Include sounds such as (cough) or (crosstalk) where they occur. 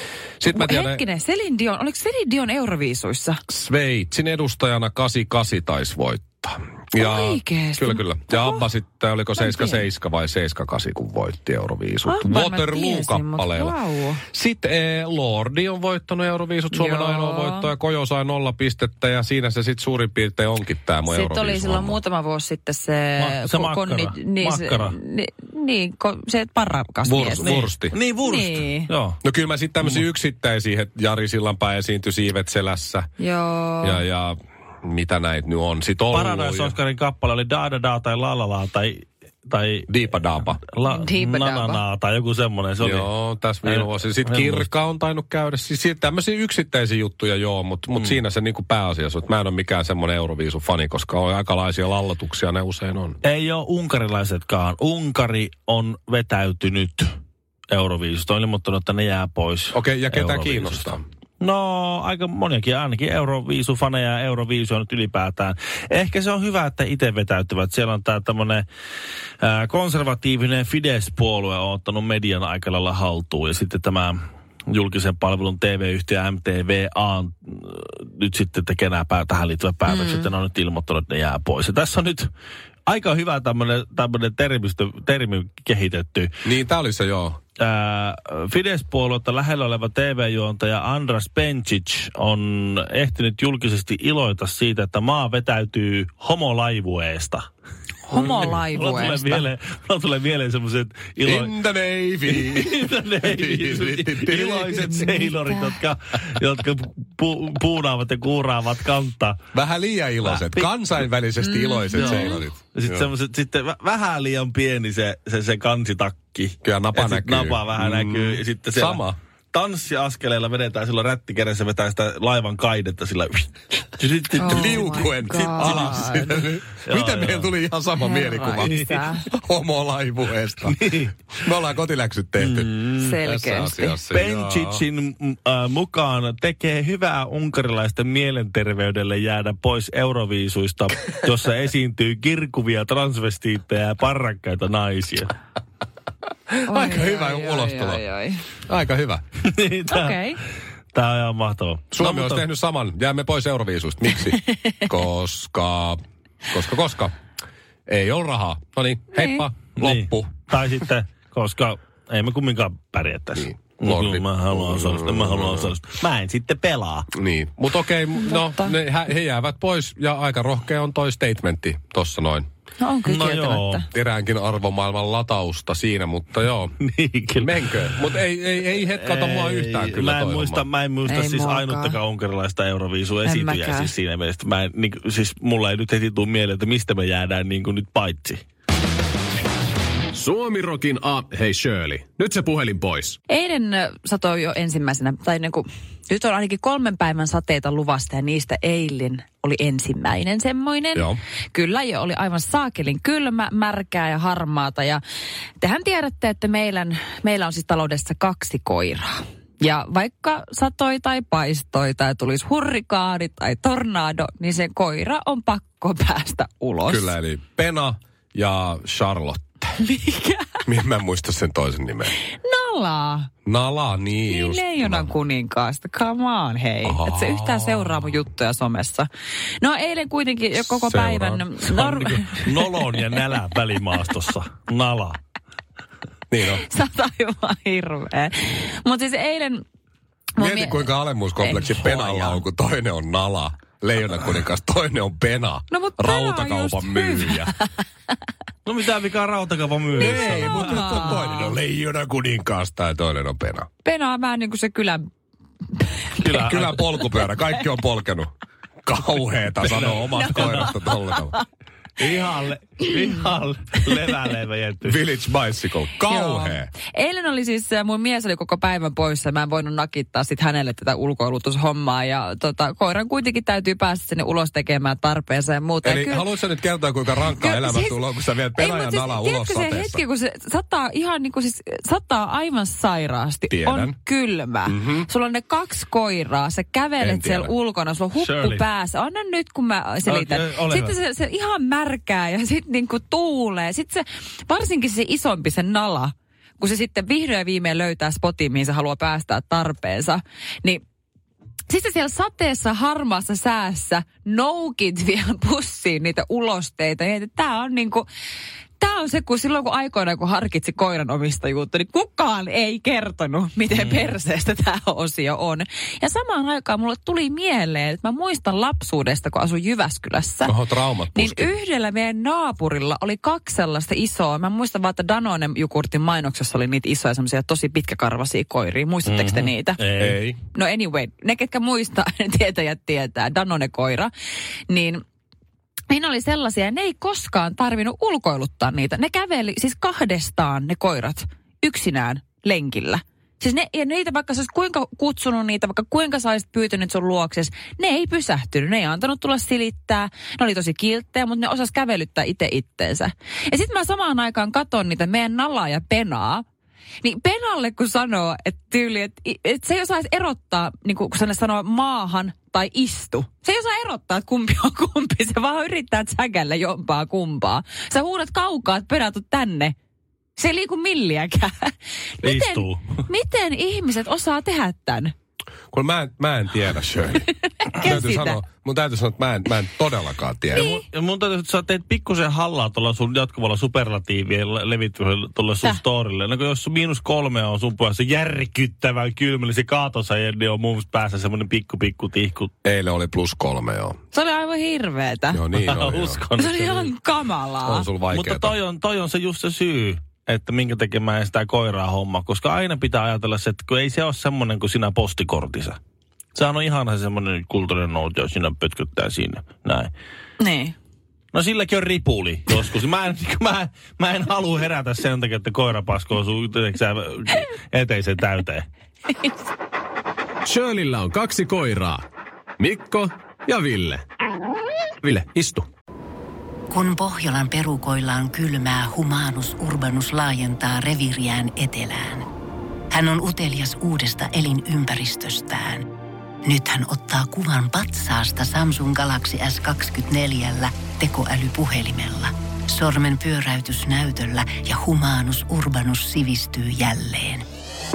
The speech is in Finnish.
Sitten mä tiedän, Hetkinen, Selin Dion, oliko Selin Dion Euroviisuissa? Sveitsin edustajana 88 taisi voittaa. Oikeesti? Kyllä, kyllä. Ja Oho. Abba sitten, oliko tiedä. 77 vai 78, kun voitti Euroviisut. Abban mä tiesin, mut Waterloo-kappaleella. vau. Sitten eh, Lordi on voittanut Euroviisut, Suomen Joo. ainoa voittaja. Kojo sai nolla pistettä ja siinä se sitten suurin piirtein onkin tämä mun Sitten oli silloin Euroviisuhomma. muutama vuosi sitten se... Ma- se makkara. niin, se, Makkara. ni, niin, ko, se parrakas Vurs- mies. Vursti. Niin, wurst. Niin. Joo. No kyllä mä sitten Mm. tämmöisiä yksittäisiä, että Jari Sillanpää esiintyi Siivetselässä Niin. Joo. ja, ja mitä näitä nyt on. Sitten Oulu Paradise ja Oscarin kappale oli Da Da Da tai La La La tai, tai Diipa Daapa. La Diipa Na Daba. Na Na tai joku semmoinen. Se oli. Joo, tässä Ei- viime vuosina. Sitten en kirkka on tainnut käydä. Siis si- tämmöisiä yksittäisiä juttuja joo, mutta Mm. mut siinä se niinku pääasiassa. on, että mä en ole mikään semmoinen Euroviisu-fani, koska on aikalaisia lallatuksia ne usein on. Ei ole unkarilaisetkaan. Unkari on vetäytynyt Euroviisusta. On ilmoittanut, että ne jää pois. Okei, okay, ja ketä Euroviisusta. kiinnostaa? No, aika moniakin, ainakin Euroviisufaneja ja Euroviisua nyt ylipäätään. Ehkä se on hyvä, että itse vetäytyvät. Siellä on tämä tämmöinen konservatiivinen Fidesz-puolue on ottanut median aika lailla haltuun. Ja sitten tämä julkisen palvelun TV-yhtiö MTVA on äh, nyt sitten tekee nämä pää- tähän liittyvät päätökset, mm. ja ne on nyt ilmoittanut, että ne jää pois. Ja tässä on nyt aika hyvä tämmöinen, tämmöinen termistö, termi kehitetty Niin, tää oli se joo. ää, Äh, Fidesz-puoluetta lähellä oleva TV-juontaja Andras Bencic on ehtinyt julkisesti iloita siitä, että maa vetäytyy homolaivueesta. Mulla tulee Homolaivueesta. mieleen, mulla tulee mieleen semmoiset ilo, In the (laughs) Navy. iloiset seilorit, jotka, jotka pu, puunaavat ja kuuraavat kantaa. Vähän liian iloiset. Kansainvälisesti Mm, iloiset seilorit. Ja Joo. sitten semmoset, sitten vä- vähän liian pieni se, se, se kansitakki. Kyllä napa Ja sit näkyy. Napa vähän Mm. mm. näkyy. Ja sitten siellä Sama. Tanssiaskeleilla vedetään silloin rättikädessä vetää sitä laivan kaidetta sillä. (laughs) Oh my Liukuen God. alas. (laughs) sitä. Miten meillä tuli ihan sama Herra mielikuva Niin. (laughs) isä. Niin. homolaivueesta? (laughs) Me ollaan kotiläksyt tehty. tässä Mm, Selkeästi. asiassa, joo. Benchicin m, äh, mukaan tekee hyvää unkarilaisten mielenterveydelle jäädä pois (laughs) euroviisuista, jossa esiintyy kirkuvia transvestiittejä ja parrakkaita naisia. (laughs) Oi, Aika oi, hyvä oi, ulostulo. oi, oi. Aika hyvä. Niin, tää- Okei. Tää on ihan mahtavaa. Suomi no, olisi tehnyt saman. Jäämme pois Euroviisuista. (laughs) Miksi? koska, koska, koska. Ei ole rahaa. No niin, heippa. Loppu. Niin. Tai sitten, koska ei me kumminkaan pärjättäisi. Niin. Niin. Lordi. Mä haluan osallistua, mä haluan osallistua. Mä en sitten pelaa. Niin. Mutta okei, no ne, hä- he jäävät pois ja aika rohkea on toi statementti tossa noin. No on kyllä No joo. kieltämättä. Eräänkin arvomaailman latausta siinä, mutta joo. (laughs) Niin, kyllä. Menkö? Mutta ei, ei, ei hetkata mua Ei, yhtään kyllä mä en toi muista, homma. mä en muista Ei ei siis muakaan. ainuttakaan unkarilaista euroviisua esiintyjää mäkään. siis siinä mielessä. Mä en, niin, kuin- siis mulla ei nyt heti tule mieleen, että mistä me jäädään niin kuin nyt paitsi. Suomirokin a... Hei Shirley, nyt se puhelin pois. Eilen ö, satoi jo ensimmäisenä, tai niin kuin, nyt on ainakin kolmen päivän sateita luvasta ja niistä eilen oli ensimmäinen semmoinen. Joo. Kyllä jo oli aivan saakelin kylmä, märkää ja harmaata. Ja tehän tiedätte, että meidän, meillä on siis taloudessa kaksi koiraa. Ja vaikka satoi tai paistoi tai tulisi hurrikaani tai tornado, niin sen koira on pakko päästä ulos. Kyllä, eli Pena ja Charlotte. (laughs) Mikä? Mie- Mä en muista sen toisen nimen. Nalaa. Nala, niin Niin just. leijonan kuninkaasta, come on hei. Oh. Et se yhtään seuraa mun juttuja somessa. No eilen kuitenkin jo koko Seuraa. päivän... Se on Nor- niinku nolon ja nälän välimaastossa. Nala. Niin on. (laughs) Sä oot aivan hirveä. Mutta siis eilen... mun Mieti mie- kuinka alemmuuskompleksi Ei penalla huojaa. on, kun toinen on nala. Leijonakuningas, toinen on pena. No, mut Pena on Rautakaupan just myyjä. No mitä vikaa rautakava myynnissä? Ei, mutta nyt on toinen on leijonakuningas tai toinen on pena. Penaa vähän niin kuin se kylän... Kyllä, Kyllä polkupyörä, kaikki on polkenut. Kauheeta sanoo omasta No. koirasta tolla tavalla. ihan, le, ihan levälevä Village bicycle, kauhea. Joo. Eilen oli siis, äh, mun mies oli koko päivän poissa ja mä en voinut nakittaa sit hänelle tätä ulkoilutushommaa. Ja tota, koiran kuitenkin täytyy päästä sinne ulos tekemään tarpeensa ja muuta. ja Eli haluatko sä nyt kertoa, kuinka rankkaa Kyllä, elämä siis- tulee, kun sä vielä Ei, pelaajan mut siis siis, ala ulos tiedätkö se sateessa? hetki, kun se sataa ihan niin kuin siis sataa aivan sairaasti. Tiedän. Mhm. On kylmä. Mm-hmm. Sulla on ne kaksi koiraa, sä En kävelet tiedä. siellä ulkona, sulla on huppu Shirley. päässä. Anna nyt, kun mä selitän. Okei, ole sitten se, se, ihan märkää ja (laughs) sitten niin kuin tuulee. Sitten se, varsinkin se isompi, se nala, kun se sitten vihdoin ja viimein löytää spotin, mihin se haluaa päästää tarpeensa, niin sitten siellä sateessa, harmaassa säässä noukit (laughs) vielä pussiin niitä ulosteita. Niin, että tämä on niinku, Tämä on se, kun silloin kun aikoinaan kun harkitsi koiran omistajuutta, niin kukaan ei kertonut, miten mm. perseestä tämä osio on. Ja samaan aikaan mulle tuli mieleen, että mä muistan lapsuudesta, kun asuin Jyväskylässä. Oho, traumat Niin puski. yhdellä meidän naapurilla oli kaksi sellaista isoa. Mä muistan vaan, että Danone jogurtin mainoksessa oli niitä isoja semmoisia tosi pitkäkarvasia koiria. Muistatteko mm-hmm. te niitä? Ei. No anyway, ne ketkä muistaa, (laughs) ne tietäjät tietää, Danone koira, niin Niin oli sellaisia, ja ne ei koskaan tarvinnut ulkoiluttaa niitä. Ne käveli siis kahdestaan ne koirat yksinään lenkillä. Siis ne, ja niitä vaikka sä olisit kuinka kutsunut niitä, vaikka kuinka sä olisit pyytänyt sun luokses, ne ei pysähtynyt, ne ei antanut tulla silittää. Ne oli tosi kilttejä, mutta ne osas kävelyttää itse itteensä. Ja sitten mä samaan aikaan katon niitä meidän nalaa ja penaa, niin penalle kun sanoo, että tyyli, että et se ei osaisi erottaa, niin kun se sanoo maahan tai istu. Se ei osaa erottaa, että kumpi on kumpi. Se vaan yrittää säkällä jompaa kumpaa. Sä huudat kaukaa, että penatu tänne. Se ei liiku milliäkään. Miten, Istuu. miten ihmiset osaa tehdä tämän? Kun mä en, mä en tiedä, Shirley. täytyy sitä? sanoa, mun täytyy sanoa, että mä en, mä en todellakaan tiedä. Mun, ja mun täytyy, että sä teet pikkusen hallaa tuolla sun jatkuvalla superlatiivien le- levittämisellä tuolle sun Täh. storille. No kun jos sun miinus kolme on sun päässä järkyttävän kylmä, niin se kaatossa ja on mun päässä semmoinen pikku pikku tihku. Eilen oli plus kolme, joo. Se oli aivan hirveetä. Joo, (laughs) niin Mä oli, joo. uskon. Se oli että- ihan kamalaa. On sulla vaikeeta. Mutta toi on, toi on se just se syy, että minkä takia mä en sitä koiraa homma, koska aina pitää ajatella se, että kun ei se ole semmoinen kuin sinä postikortissa. Sehän on ihan semmoinen kulttuurinen noutio, sinä pötköttää siinä, näin. Niin. No silläkin on ripuli joskus. Mä en, (laughs) mä, mä en halua herätä sen takia, että koira paskoo sun tiedätkö sä, eteisen täyteen. Shirleyllä on kaksi koiraa. Mikko ja Ville. Ville, istu. Kun Pohjolan perukoillaan kylmää, humanus urbanus laajentaa reviriään etelään. Hän on utelias uudesta elinympäristöstään. Nyt hän ottaa kuvan patsaasta Samsung Galaxy S24 tekoälypuhelimella. Sormen pyöräytys näytöllä ja humanus urbanus sivistyy jälleen.